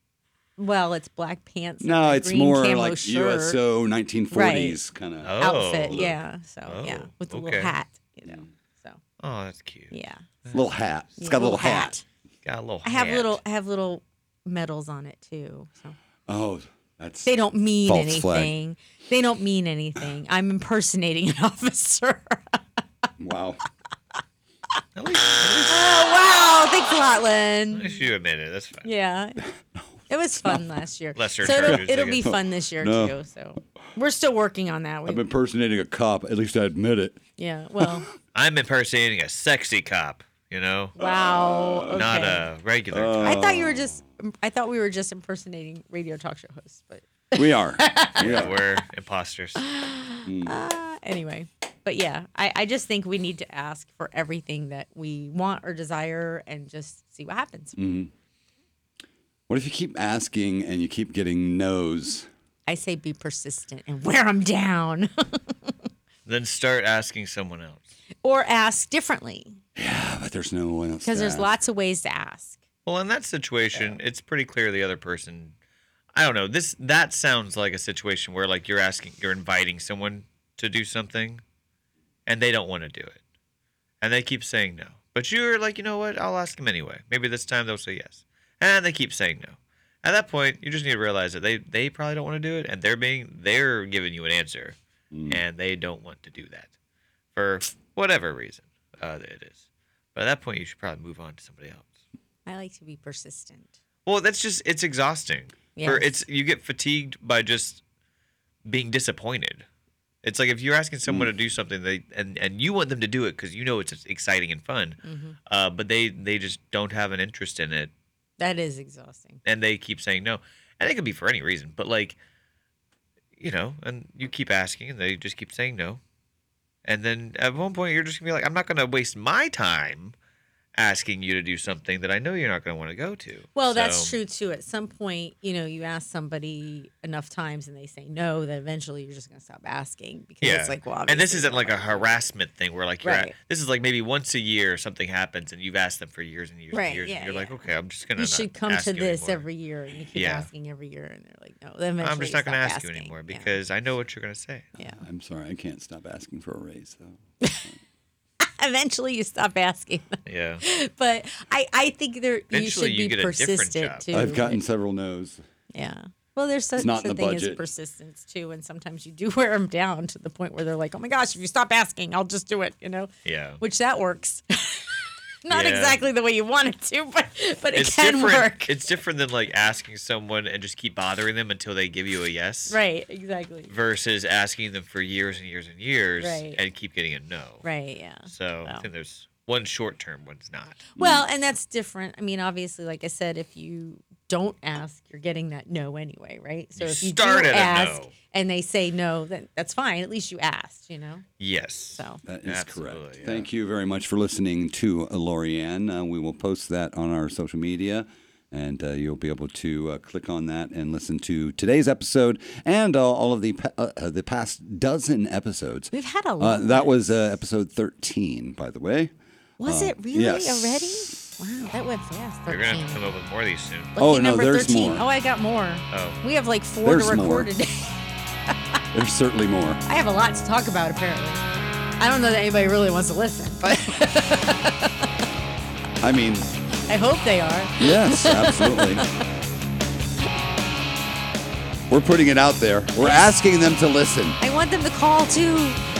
Well, it's black pants. and No, a it's green more camo like shirt USO 1940s kind of. Oh. outfit. Yeah. So yeah, Oh, with the okay. little hat. You know. So Oh, that's cute. yeah, Little hat. It's Yeah, got a little hat. Got a little. I have hat. little. I have little medals on it too. So Oh, that's. they don't mean False flag. anything. They don't mean anything. I'm impersonating an officer. Wow. At least, at oh wow! Thanks a lot, Lynn. least you admit it. That's fine. Yeah. It was fun last year. Lesser so it'll, charges, I it'll be guess. fun this year No. too. So we're still working on that. We, I'm impersonating a cop. At least I admit it. yeah. Well. I'm impersonating a sexy cop. You know, Wow. Okay. not a regular. Uh, cop. I thought you Oh. were just. I thought we were just impersonating radio talk show hosts, but We are. we Yeah, are. we're imposters. uh, anyway. But yeah, I, I just think we need to ask for everything that we want or desire, and just see what happens. What if you keep asking and you keep getting no's? I say be persistent and wear them down, Then start asking someone else. or ask differently Yeah, Ah, but there's no one else. because to there's ask. lots of ways to ask. Well, in that situation, it's pretty clear the other person. I don't know. This that sounds like a situation where like you're asking, you're inviting someone to do something, and they don't want to do it, and they keep saying no. But you're like, you know what? I'll ask them anyway. Maybe this time they'll say yes, and they keep saying no. At that point, you just need to realize that they they probably don't want to do it, and they're being they're giving you an answer, and they don't want to do that for whatever reason uh, it is. But at that point, you should probably move on to somebody else. I like to be persistent. Well, that's just it's exhausting. Or Yes. it's you get fatigued by just being disappointed. It's like if you're asking someone Mm. to do something they and, and you want them to do it because you know it's exciting and fun, Mm-hmm. uh, but they they just don't have an interest in it That is exhausting. and they keep saying no, and it could be for any reason. But like, you know, and you keep asking and they just keep saying no, and then at one point you're just gonna be like, I'm not gonna waste my time asking you to do something that I know you're not gonna want to go to. Well, that's So- true too. At some point, you know, you ask somebody enough times and they say no, then eventually you're just going to stop asking because it's like, well, obviously and this it's isn't not like a right. harassment thing where like you're at, Right. this is like maybe once a year something happens and you've asked them for years and years Right, and years yeah, and you're like, yeah. okay, I'm just gonna You not should come ask to you this anymore. every year, and you keep Yeah. asking every year, and they're like, no. Then I'm eventually just you not gonna stop ask you anymore asking. Yeah. because I know what you're gonna say. yeah. I'm sorry, I can't stop asking for a raise though. eventually you stop asking. Yeah. but I, I think there you Eventually should you be get a different persistent job. too. I've gotten several no's. yeah. Well, there's such not a in the thing as budget. persistence too, and sometimes you do wear them down to the point where they're like, "Oh my gosh, if you stop asking, I'll just do it," you know. Yeah. Which that works. Not Yeah. exactly the way you want it to, but but it it's can different. work. It's different than like asking someone and just keep bothering them until they give you a yes. right. Exactly. Versus asking them for years and years and years Right. and keep getting a no. Right. Yeah. So I Wow. think there's one short term, one's not. Well, and that's different. I mean, obviously, like I said, if you don't ask, you're getting that no anyway, right? So You if you start do at a ask no. and they say no, then that's fine. At least you asked, you know. Yes. So That is correct. Absolutely, yeah. Thank you very much for listening to uh, Lorianne. Uh, we will post that on our social media, and uh, you'll be able to uh, click on that and listen to today's episode and uh, all of the pa- uh, uh, the past dozen episodes. we've had a Uh, lot. that was uh, episode 13, by the way. was it really Um, yes. already? Wow, that went fast. We're gonna have to 13. come up with more of these soon. Lucky Oh, no, number there's 13. more. Oh, I got more. Oh. We have like four There's to record more. today. There's certainly more. I have a lot to talk about apparently. I don't know that anybody really wants to listen, but I mean, I hope they are. yes, absolutely. We're putting it out there. We're asking them to listen. I want them to call too.